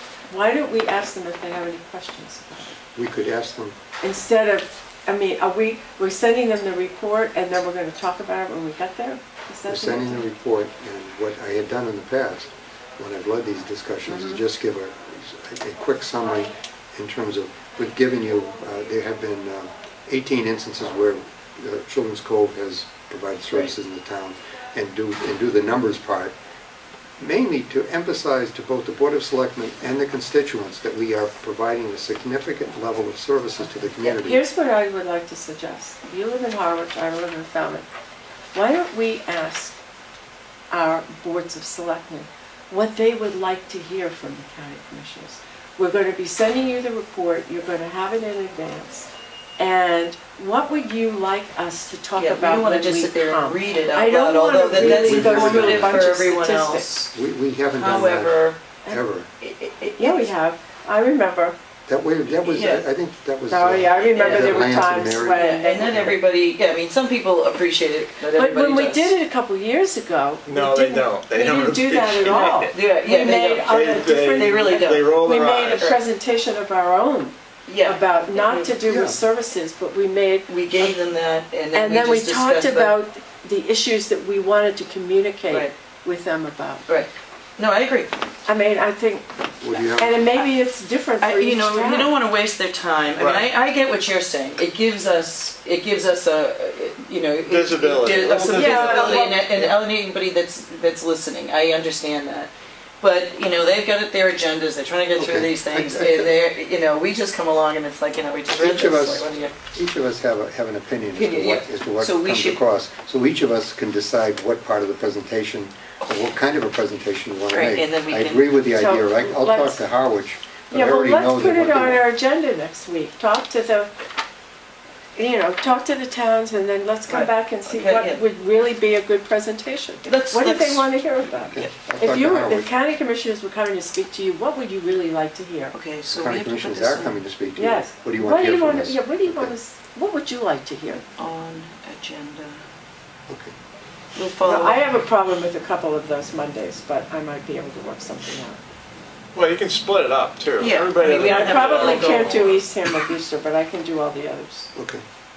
why don't we ask them if they have any questions about it? We could ask them, instead of, I mean, are we, we're sending them the report and then we're gonna talk about it when we get there? Is that we're the- sending the report, and what I had done in the past, when I've led these discussions, is just give a, a quick summary in terms of, we've given you, uh, there have been uh, 18 instances where uh, Children's Cove has provided services in the town, and do, and do the numbers part, mainly to emphasize to both the Board of Selectmen and the constituents that we are providing a significant level of services to the community. Here's what I would like to suggest. You live in Harwich, I live in Falmouth. Why don't we ask our boards of selectmen what they would like to hear from the county commissioners? We're gonna be sending you the report, you're gonna have it in advance. And what would you like us to talk Yeah, about we don't want when to just we sit there come? and read it I out don't loud, although wanna that- that's really go through a informative for bunch of everyone else. statistics. We, we haven't done that However, ever. it- it- it- Yeah, we have. I remember. That way, that was, Yeah. I I think that was. Oh, uh, yeah, I remember there were Lance and times Mary. Yeah, when. uh, And then everybody, yeah, I mean, some people appreciate it, not But everybody when we does. did it a couple years ago. we No, they didn't- don't. They We don't didn't do that at appreciate all. it. Yeah, yeah, We they made don't. on They- a they- different. They really don't. They roll We their made a eyes. presentation of our own Yeah. about not to do Yeah. with services, but we made, We gave them that and then and we then we just talked discussed them. about the issues that we wanted to Right. communicate with them about. Right. No, I agree. I mean, I think, Would you have, and maybe it's different I, for you each know, you don't town. want to waste their time. I mean, Right. I, I get what you're saying. It gives us, it gives us a, you know, it- Visibility. it gives us some Yeah, visibility well- and, and anybody that's that's listening. I understand that, but you know, they've got it, their agendas. They're trying to get through Okay. these things, I- I- and they're, you know, we just come along and it's like, you know, we just read Each of this, us- like, what do you- each of us have, a- have an opinion as to Opinion, what, yeah. as to what So we comes should- across. So each of us can decide what part of the presentation, or what kind of a presentation we want to Right, make. and then we I can- agree with the So, idea, I- I'll talk let's- to Harwich, but I Yeah, well, already know let's that put it what on our they... agenda next week. Talk to the, you know, talk to the towns and then let's come Right. back and see Okay, yeah. what would really be a good presentation. Let's- What do let's- they want to hear about? Okay, I'll talk If to you, were- if Harwich. county commissioners were coming to speak to you, what would you really like to hear? Okay, so we County have to put commissioners this are on, coming to speak to you. Yes. What do you want to hear from wanna- us? Yeah, what do you Okay, want to, what would you like to hear? on agenda. okay. We'll follow. Well, I up. have a problem with a couple of those Mondays, but I might be able to work something out. Well, you can split it up, too. Yeah, I Everybody mean, we doesn't don't I have to probably all go. can't do East Hamlet Easter, but I can do all the others. Okay,